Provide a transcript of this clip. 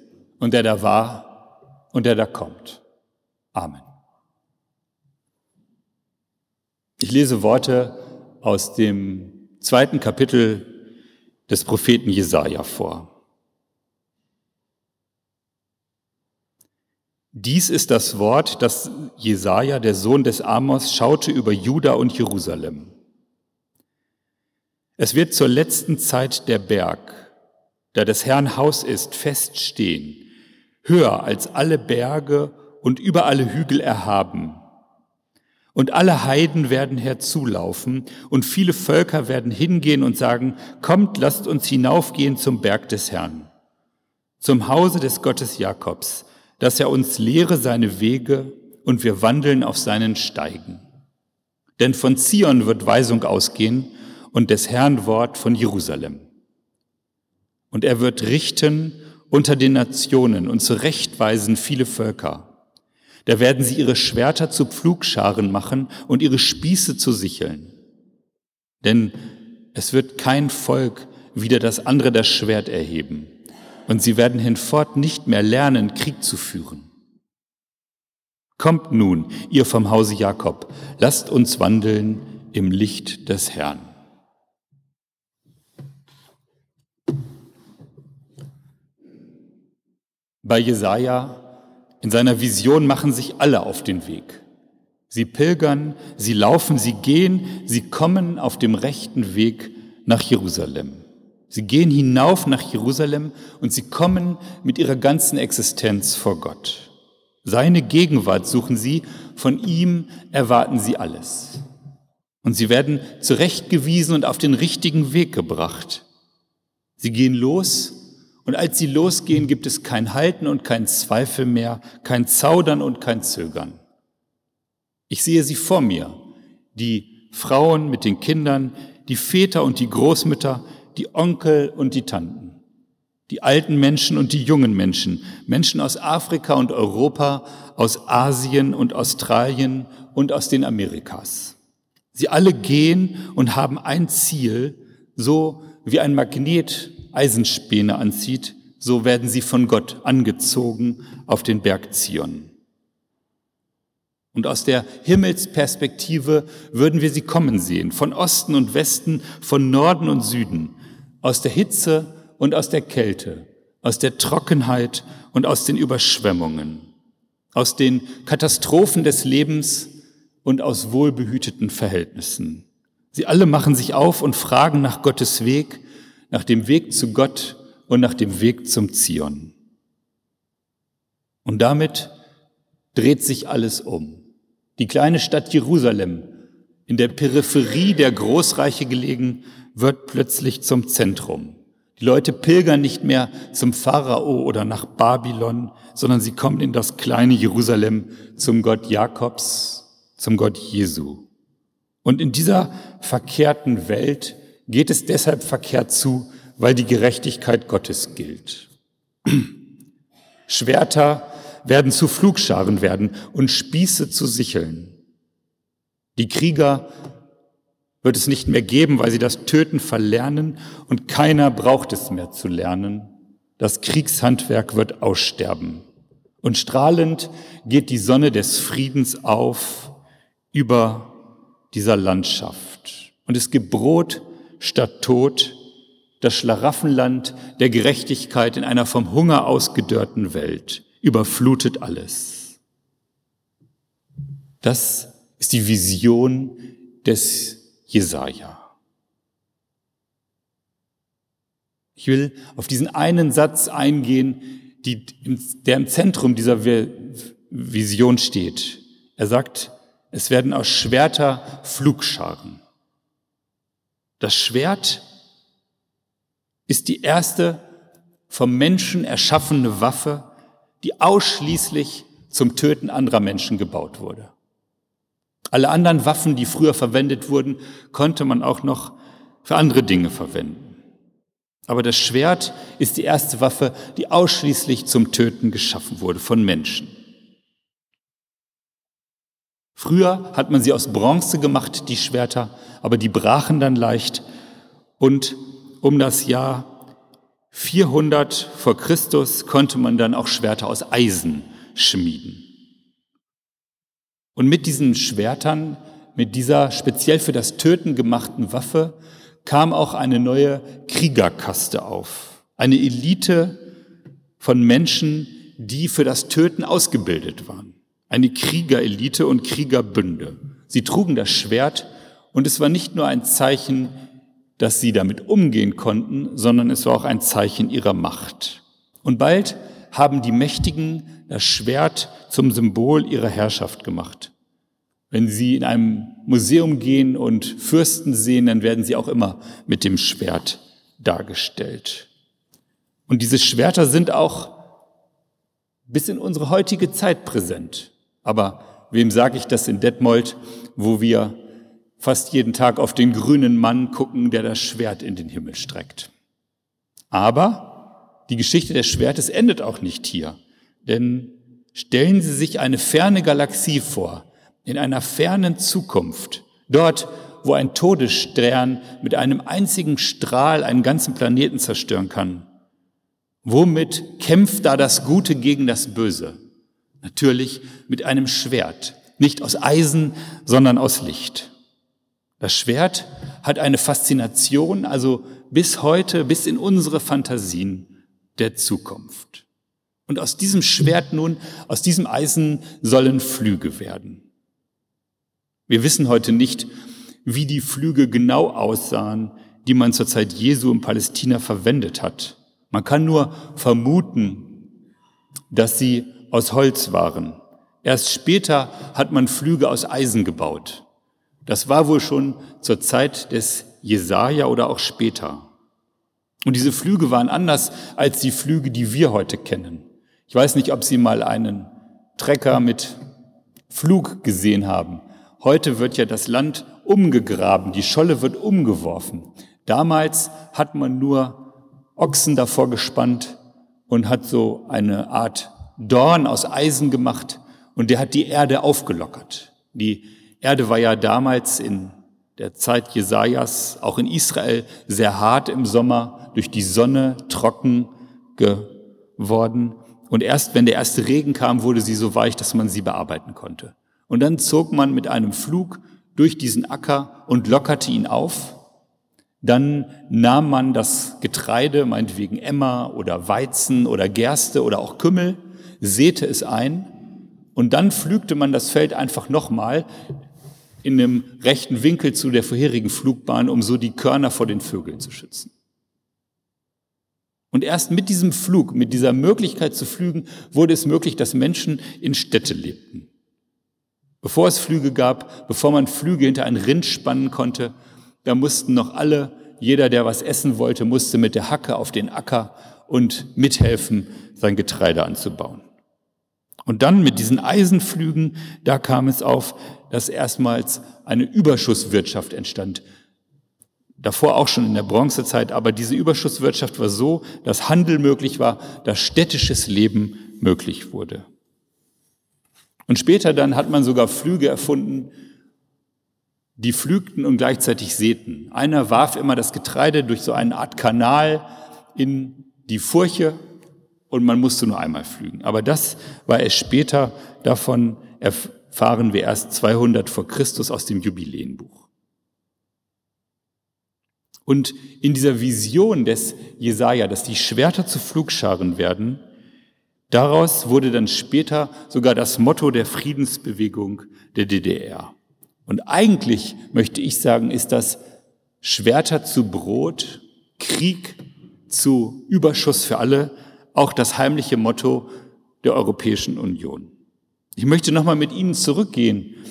und der da war und der da kommt. Amen. Ich lese Worte aus dem zweiten Kapitel des Propheten Jesaja vor. Dies ist das Wort, das Jesaja, der Sohn des Amos, schaute über Juda und Jerusalem. Es wird zur letzten Zeit der Berg, da des Herrn Haus ist, feststehen, höher als alle Berge und über alle Hügel erhaben. Und alle Heiden werden herzulaufen und viele Völker werden hingehen und sagen, kommt, lasst uns hinaufgehen zum Berg des Herrn, zum Hause des Gottes Jakobs, dass er uns lehre seine Wege und wir wandeln auf seinen Steigen. Denn von Zion wird Weisung ausgehen und des Herrn Wort von Jerusalem. Und er wird richten unter den Nationen und zurechtweisen viele Völker. Da werden sie ihre Schwerter zu Pflugscharen machen und ihre Spieße zu Sicheln. Denn es wird kein Volk wieder das andere das Schwert erheben. Und sie werden hinfort nicht mehr lernen, Krieg zu führen. Kommt nun, ihr vom Hause Jakob, lasst uns wandeln im Licht des Herrn. Bei Jesaja in seiner Vision machen sich alle auf den Weg. Sie pilgern, sie laufen, sie gehen, sie kommen auf dem rechten Weg nach Jerusalem. Sie gehen hinauf nach Jerusalem und sie kommen mit ihrer ganzen Existenz vor Gott. Seine Gegenwart suchen sie, von ihm erwarten sie alles. Und sie werden zurechtgewiesen und auf den richtigen Weg gebracht. Sie gehen los und als sie losgehen, gibt es kein Halten und kein Zweifel mehr, kein Zaudern und kein Zögern. Ich sehe sie vor mir, die Frauen mit den Kindern, die Väter und die Großmütter, die Onkel und die Tanten, die alten Menschen und die jungen Menschen, Menschen aus Afrika und Europa, aus Asien und Australien und aus den Amerikas. Sie alle gehen und haben ein Ziel, so wie ein Magnet Eisenspäne anzieht, so werden sie von Gott angezogen auf den Berg Zion. Und aus der Himmelsperspektive würden wir sie kommen sehen, von Osten und Westen, von Norden und Süden, aus der Hitze und aus der Kälte, aus der Trockenheit und aus den Überschwemmungen, aus den Katastrophen des Lebens und aus wohlbehüteten Verhältnissen. Sie alle machen sich auf und fragen nach Gottes Weg, nach dem Weg zu Gott und nach dem Weg zum Zion. Und damit dreht sich alles um. Die kleine Stadt Jerusalem, in der Peripherie der Großreiche gelegen, wird plötzlich zum Zentrum. Die Leute pilgern nicht mehr zum Pharao oder nach Babylon, sondern sie kommen in das kleine Jerusalem zum Gott Jakobs, zum Gott Jesu. Und in dieser verkehrten Welt geht es deshalb verkehrt zu, weil die Gerechtigkeit Gottes gilt. Schwerter werden zu Flugscharen werden und Spieße zu Sicheln. Die Krieger wird es nicht mehr geben, weil sie das Töten verlernen und keiner braucht es mehr zu lernen. Das Kriegshandwerk wird aussterben. Und strahlend geht die Sonne des Friedens auf über dieser Landschaft. Und es gibt Brot statt Tod, das Schlaraffenland der Gerechtigkeit in einer vom Hunger ausgedörrten Welt überflutet alles. Das ist die Vision des Jesaja. Ich will auf diesen einen Satz eingehen, die, der im Zentrum dieser Vision steht. Er sagt, es werden aus Schwerter Flugscharen. Das Schwert ist die erste vom Menschen erschaffene Waffe, die ausschließlich zum Töten anderer Menschen gebaut wurde. Alle anderen Waffen, die früher verwendet wurden, konnte man auch noch für andere Dinge verwenden. Aber das Schwert ist die erste Waffe, die ausschließlich zum Töten geschaffen wurde von Menschen. Früher hat man sie aus Bronze gemacht, die Schwerter, aber die brachen dann leicht und um das Jahr 400 vor Christus konnte man dann auch Schwerter aus Eisen schmieden. Und mit diesen Schwertern, mit dieser speziell für das Töten gemachten Waffe, kam auch eine neue Kriegerkaste auf. Eine Elite von Menschen, die für das Töten ausgebildet waren. Eine Kriegerelite und Kriegerbünde. Sie trugen das Schwert und es war nicht nur ein Zeichen, dass sie damit umgehen konnten, sondern es war auch ein Zeichen ihrer Macht. Und bald haben die Mächtigen das Schwert zum Symbol ihrer Herrschaft gemacht. Wenn Sie in einem Museum gehen und Fürsten sehen, dann werden sie auch immer mit dem Schwert dargestellt. Und diese Schwerter sind auch bis in unsere heutige Zeit präsent. Aber wem sage ich das in Detmold, wo wir fast jeden Tag auf den grünen Mann gucken, der das Schwert in den Himmel streckt. Aber die Geschichte des Schwertes endet auch nicht hier. Denn stellen Sie sich eine ferne Galaxie vor, in einer fernen Zukunft, dort, wo ein Todesstern mit einem einzigen Strahl einen ganzen Planeten zerstören kann. Womit kämpft da das Gute gegen das Böse? Natürlich mit einem Schwert, nicht aus Eisen, sondern aus Licht. Das Schwert hat eine Faszination, also bis heute, bis in unsere Fantasien der Zukunft. Und aus diesem Schwert nun, aus diesem Eisen sollen Flüge werden. Wir wissen heute nicht, wie die Flüge genau aussahen, die man zur Zeit Jesu in Palästina verwendet hat. Man kann nur vermuten, dass sie aus Holz waren. Erst später hat man Flüge aus Eisen gebaut. Das war wohl schon zur Zeit des Jesaja oder auch später. Und diese Flüge waren anders als die Flüge, die wir heute kennen. Ich weiß nicht, ob Sie mal einen Trecker mit Flug gesehen haben. Heute wird ja das Land umgegraben, die Scholle wird umgeworfen. Damals hat man nur Ochsen davor gespannt und hat so eine Art Dorn aus Eisen gemacht und der hat die Erde aufgelockert. Die Erde war ja damals in der Zeit Jesajas, auch in Israel, sehr hart im Sommer, durch die Sonne trocken geworden. Und erst wenn der erste Regen kam, wurde sie so weich, dass man sie bearbeiten konnte. Und dann zog man mit einem Flug durch diesen Acker und lockerte ihn auf. Dann nahm man das Getreide, meinetwegen Emmer oder Weizen oder Gerste oder auch Kümmel, säte es ein und dann pflügte man das Feld einfach nochmal in einem rechten Winkel zu der vorherigen Flugbahn, um so die Körner vor den Vögeln zu schützen. Und erst mit diesem Flug, mit dieser Möglichkeit zu flügen, wurde es möglich, dass Menschen in Städte lebten. Bevor es Flüge gab, bevor man Flüge hinter ein Rind spannen konnte, da mussten noch alle, jeder, der was essen wollte, musste mit der Hacke auf den Acker und mithelfen, sein Getreide anzubauen. Und dann mit diesen Eisenflügen, da kam es auf, dass erstmals eine Überschusswirtschaft entstand. Davor auch schon in der Bronzezeit, aber diese Überschusswirtschaft war so, dass Handel möglich war, dass städtisches Leben möglich wurde. Und später dann hat man sogar Flüge erfunden, die pflügten und gleichzeitig säten. Einer warf immer das Getreide durch so eine Art Kanal in die Furche und man musste nur einmal pflügen. Aber das war es später, davon erfahren wir erst 200 vor Christus aus dem Jubiläenbuch. Und in dieser Vision des Jesaja, dass die Schwerter zu Flugscharen werden, Daraus wurde dann später sogar das Motto der Friedensbewegung der DDR. Und eigentlich möchte ich sagen, ist das Schwerter zu Brot, Krieg zu Überschuss für alle auch das heimliche Motto der Europäischen Union. Ich möchte nochmal mit Ihnen zurückgehen.